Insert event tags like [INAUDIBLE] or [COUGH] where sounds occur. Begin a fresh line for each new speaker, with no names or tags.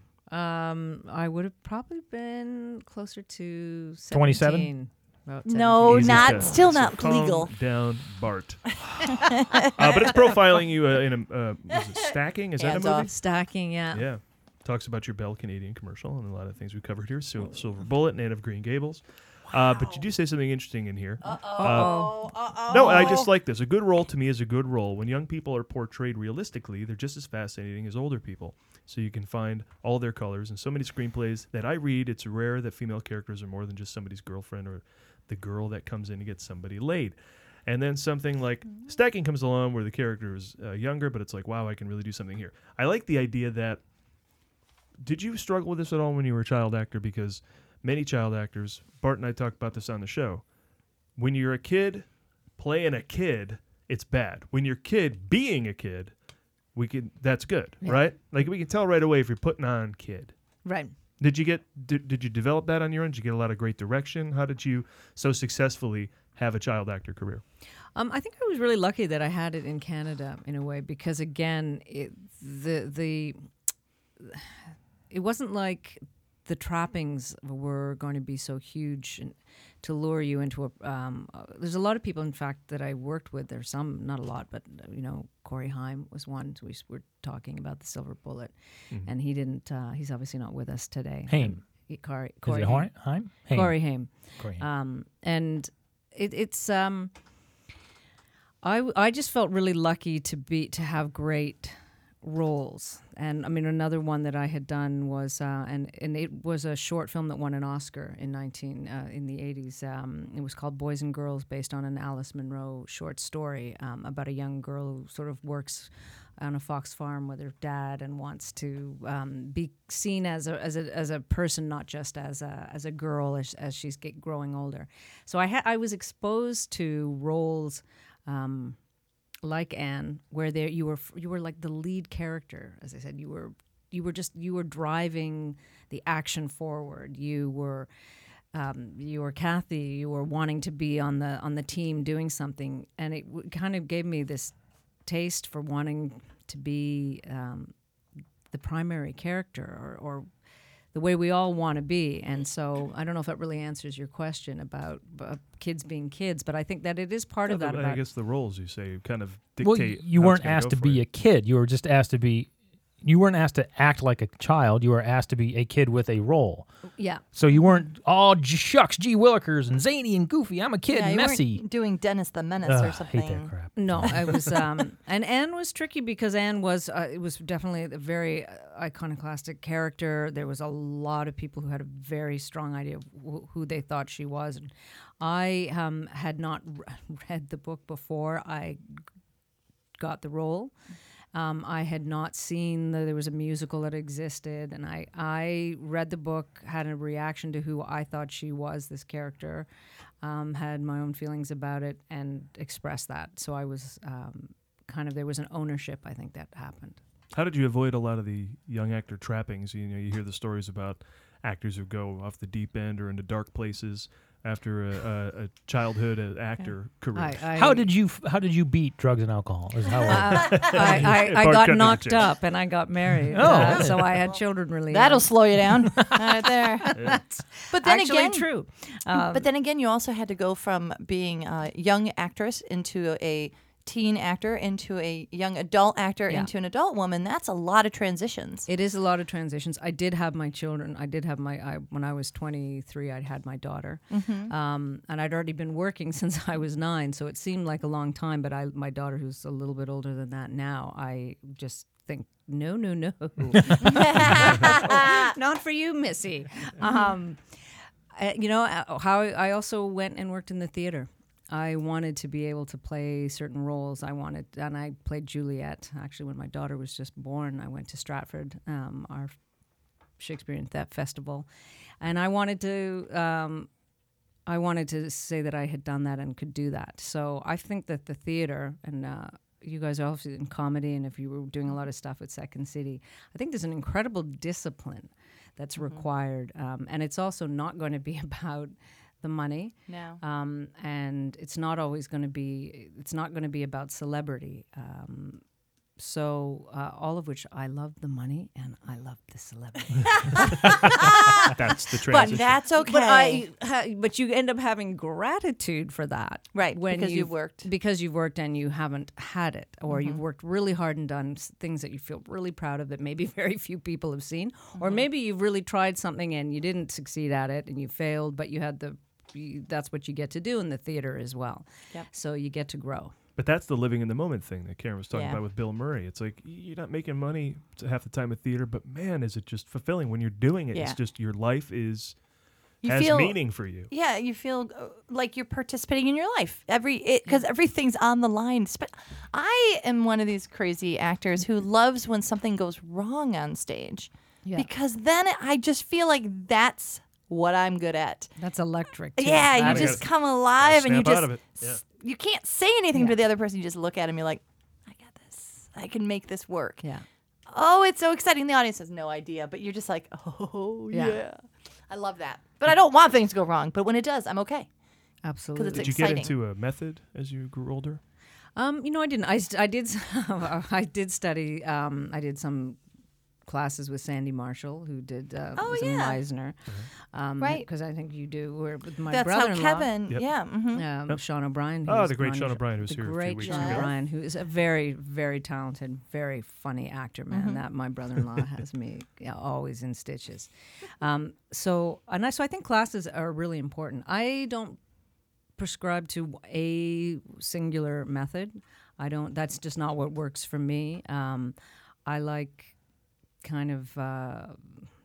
Um, I would have probably been closer to
27?
17.
No,
Easy
Oh, not
stuff.
still
So
not
calm
legal.
Down,
[LAUGHS]
Bart. uh, but it's profiling you uh, in a uh, is it stacking? Is that a
Hands
movie?
off. Stacking, yeah.
Yeah. Talks about your Bell Canadian commercial and a lot of things we covered here.
Oh.
So, Silver Bullet, Native Green Gables. Uh, but you do say something interesting in here. Uh,
Uh-oh. Uh-oh.
No,
Oh.
I just like this. A good role to me is a good role. When young people are portrayed realistically, they're just as fascinating as older people. So you can find all their colors in so many screenplays that I read. It's rare that female characters are more than just somebody's girlfriend or the girl that comes in to get somebody laid. And then something like stacking comes along where the character is uh, younger, but it's like, wow, I can really do something here. I like the idea that did you struggle with this at all when you were a child actor? Because many child actors, Bart and I talked about this on the show. When you're a kid playing a kid, it's bad. When you're a kid being a kid, we can that's good,
Yeah.
right? Like we can tell right away if you're putting on kid.
Right.
Did you get did, did you develop that on your own? Did you get a lot of great direction? How did you so successfully have a child actor career?
Um, I think I was really lucky that I had it in Canada in a way because again, it, the the it wasn't like the trappings were going to be so huge and to lure you into a. Um, uh, there's a lot of people, in fact, that I worked with. There's some, not a lot, but uh, you know, Corey Heim was one. We s- were talking about the silver bullet,
Mhm.
and he didn't. Uh, he's obviously not with us today.
Haim.
He- Corey,
it
Corey
Hoi- Heim? Haim.
Corey Haim.
Corey Haim.
Um, and it, it's. Um, I, w- I just felt really lucky to be to have great roles and i mean another one that i had done was uh, and and it was a short film that won an oscar in 19 uh, in the 80s um, it was called boys and girls based on an alice munro short story um, about a young girl who sort of works on a fox farm with her dad and wants to um, be seen as a, as a as a person not just as a as a girl as, as she's get growing older so i ha- i was exposed to roles um, like Anne, where there you were f- you were like the lead character. As I said, you were you were just you were driving the action forward. You were um, you were Kathy. You were wanting to be on the on the team doing something, and it w- kind of gave me this taste for wanting to be um, the primary character or. or the way we all want to be. And so I don't know if that really answers your question about uh, kids being kids, but I think that it is part of
Other-
that.
I
about
guess the roles you say kind of dictate.
Well, y- you
how it's
weren't
gonna
asked
go
to
for
be
you.
a kid. You were just asked to be. You weren't asked to act like a child. You were asked to be a kid with a role.
Yeah.
So you weren't all "Gee, shucks, gee willikers, and zany and goofy. I'm a kid,
Yeah, you weren't
messy.
doing Dennis the Menace
Ugh, I
or
hate
something.
that crap.
No, I was, um, and Anne was tricky because Anne was uh, it was definitely a very uh, iconoclastic character. There was a lot of people who had a very strong idea of wh- who they thought she was. And I um, had not r- [LAUGHS] read the book before I got the role. Um, I had not seen that there was a musical that existed, and I I read the book, had a reaction to who I thought she was, this character, um, had my own feelings about it, and expressed that. So I was um, kind of there was an ownership I think that happened.
How did you avoid a lot of the young actor trappings? You know, you hear the stories about actors who go off the deep end or into dark places after a, a, a childhood uh, actor career.
I-
how did you? f- How did you beat drugs and alcohol?
[LAUGHS]
Is how [LAUGHS] I-
Uh, I, I, I
Bart cut
got
to the
knocked
chase.
up and I got married.
Oh.
uh, so I had children really.
That'll
young.
slow you down right
[LAUGHS]
there.
That's
But then
actually
again,
true. Um,
but then again, you also had to go from being a young actress into a teen actor into a young adult actor
Yeah.
into an adult woman. That's a lot of transitions.
It is a lot of transitions. I did have my children. I did have my I, when I was 23. I'd had my daughter,
Mhm.
um, and I'd already been working [LAUGHS] since I was nine. So it seemed like a long time. But I, my daughter, who's a little bit older than that now, I just think no, no, [LAUGHS] no, not for you, Missy. Um, I- you know uh, how I also went and worked in the theater. I wanted to be able to play certain roles. I wanted, and I played Juliet. Actually, when my daughter was just born, I went to Stratford, um, our Shakespeare and That Festival, and I wanted to. Um, I wanted to say that I had done that and could do that. So I think that the theater and uh, you guys are obviously in comedy, and if you were doing a lot of stuff at Second City, I think there's an incredible discipline that's required, um, and it's also not going to be [LAUGHS] about the money.
No.
Um, and it's not always going to be. It's not going to be about celebrity. Um, so uh, all of which I love the money and I love the celebrity.
[LAUGHS]
That's the transition.
But, I, ha- but you end up having gratitude for that,
Right,
When
because you've
you've-
worked.
because you've worked and you haven't had it, or
Mhm.
you've worked really hard and done s- things that you feel really proud of that maybe [LAUGHS] very few people have seen, or
Mhm.
maybe you've really tried something and you didn't succeed at it and you failed, but you had the you, that's what you get to do in the theater as well.
Yep.
So you get to grow.
But that's the living in the moment thing that Karen was talking
Yeah.
about with Bill Murray. It's like you're not making money to half the time in theater, but man, is it just fulfilling when you're doing it?
Yeah.
It's just your life is
You
has
feel-
meaning for you.
Yeah, you feel uh, like you're participating in your life every because everything's on the line. But I am one of these crazy actors who loves when something goes wrong on stage because then I just feel like that's what I'm good at.
That's electric. too.
Yeah,
That
you
is-
just come alive and you
snap
just
out of it.
s- you can't say anything to the other person. You just look at him. You're like, I got this. I can make this work.
Yeah.
Oh, it's so exciting. The audience has no idea, but you're just like, oh
Yeah.
yeah. I love that. But I don't want things to go wrong. But when it does, I'm okay.
Absolutely.
Because
Did
it's
you
exciting.
get into a method as you grew older?
Um, you know, I didn't. I, st- I did. s- [LAUGHS] I did study. Um, I did some classes with Sandy Marshall, who did uh,
Oh,
some
yeah. Uh-huh.
Meisner. Um,
Right.
Because I think you do. Or with my
That's how
brother-in-law,
Kevin- Yep. yeah, mhm.
Um, Sean O'Brien.
Oh,
who's
the great
gone-
Sean O'Brien, who's
the
here a few
Great
weeks
Sean
ago.
O'Brien, who is a very, very talented, very funny actor. Man,
Mhm.
that my brother-in-law has me yeah, always in stitches. Um, so, and I, so I think classes are really important. I don't prescribe to a singular method. I don't. That's just not what works for me. Um, I like kind of. Uh,